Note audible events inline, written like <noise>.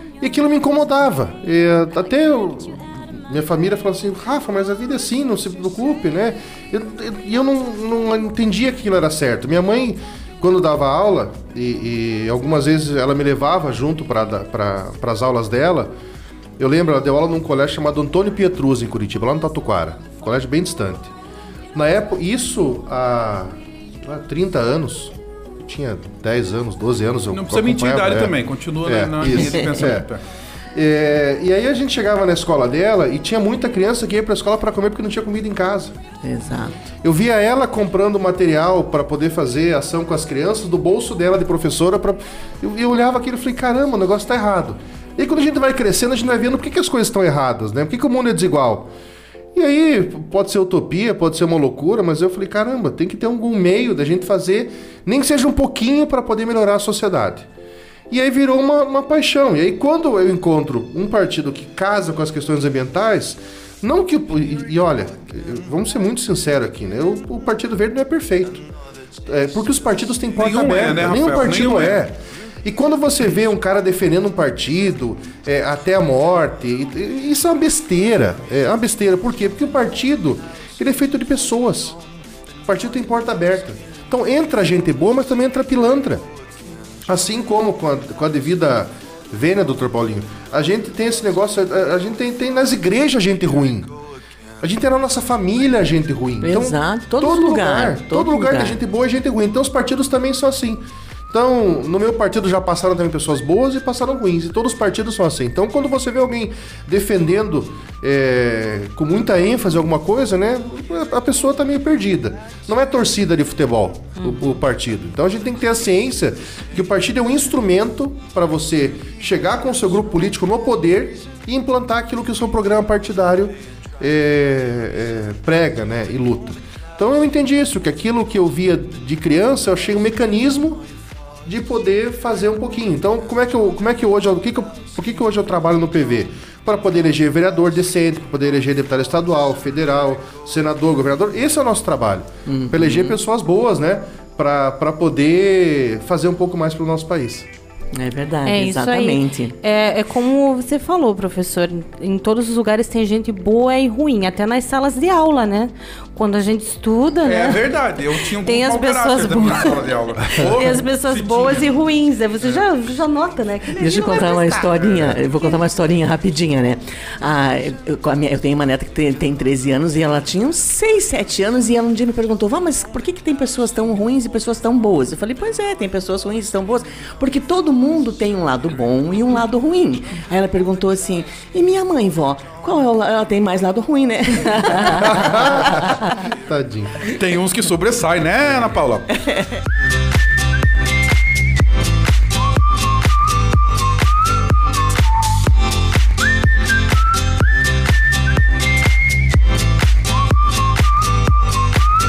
E aquilo me incomodava. E, até eu- minha família falou assim, Rafa, mas a vida é assim, não se preocupe, né? E eu, eu não, não entendia que aquilo era certo. Minha mãe, quando dava aula, e, e algumas vezes ela me levava junto para pra, as aulas dela, eu lembro, ela deu aula num colégio chamado Antônio Pietruzzi, em Curitiba, lá no Tatuquara. Um colégio bem distante. Na época, isso há, há 30 anos, eu tinha 10 anos, 12 anos. Eu Não precisa mentir a idade é. também, continua na- na linha de pensamento, é. É, e aí a gente chegava na escola dela e tinha muita criança que ia pra escola para comer porque não tinha comida em casa. Exato. Eu via ela comprando material para poder fazer ação com as crianças do bolso dela de professora. Pra... Eu, eu olhava aquilo e falei, caramba, o negócio tá errado. E aí quando a gente vai crescendo, a gente vai vendo por que, que as coisas estão erradas, né? Por que, que o mundo é desigual? E aí, pode ser utopia, pode ser uma loucura, mas eu falei, caramba, tem que ter algum meio da gente fazer, nem que seja um pouquinho para poder melhorar a sociedade. E aí virou uma, uma paixão. E aí quando eu encontro um partido que casa com as questões ambientais, não que... o- E, e olha, vamos ser muito sinceros aqui, né? O, o Partido Verde não é perfeito. É, porque os partidos têm porta Nenhum é, aberta. né, Nenhum partido Nenhum é. é. E quando você vê um cara defendendo um partido é, até a morte, isso é uma besteira. É uma besteira. Por quê? Porque o partido ele é feito de pessoas. O partido tem porta aberta. Então entra gente boa, mas também entra pilantra. Assim como com a, com a devida vênia, doutor Paulinho, a gente tem esse negócio, a, a gente tem, tem nas igrejas gente ruim. A gente tem na nossa família gente ruim. Exato, todo todo lugar, lugar. todo Todo lugar lugar. tem gente boa e gente ruim. Então os partidos também são assim. Então, no meu partido já passaram também pessoas boas e passaram ruins. E todos os partidos são assim. Então, quando você vê alguém defendendo é, com muita ênfase alguma coisa, né? A pessoa tá meio perdida. Não é torcida de futebol, o, o partido. Então a gente tem que ter a ciência que o partido é um instrumento para você chegar com o seu grupo político no poder e implantar aquilo que o seu programa partidário é, é, prega, né? E luta. Então eu entendi isso, que aquilo que eu via de criança, eu achei um mecanismo de poder fazer um pouquinho. Então, como é que eu, como é que hoje, eu- o que que eu, por que que hoje eu trabalho no PV? Para poder eleger vereador decente, para poder eleger deputado estadual, federal, senador, governador. Esse é o nosso trabalho. Para eleger pessoas boas, né? Para poder fazer um pouco mais para o nosso país. É verdade, É exatamente. É, é como você falou, professor. Em todos os lugares tem gente boa e ruim, até nas salas de aula, né? Quando a gente estuda, né? É verdade, eu tinha um Tem as pessoas boas. <laughs> Tem as pessoas boas e ruins. Aí você já, já nota, né? Que Deixa eu contar uma historinha. Eu vou contar uma historinha rapidinha, né? Ah, eu, minha- eu tenho uma neta que tem, tem 13 anos e ela tinha uns 6, 7 anos e ela um dia me perguntou: Vá, mas por que, que tem pessoas tão ruins e pessoas tão boas? Eu falei: Pois é, tem pessoas ruins e tão boas. Porque todo mundo tem um lado bom e um lado ruim. Aí ela perguntou assim: E minha mãe, vó? Qual é o la- Ela tem mais lado ruim, né? <laughs> Tadinho. Tem uns que sobressaem, né, Ana Paula? <laughs>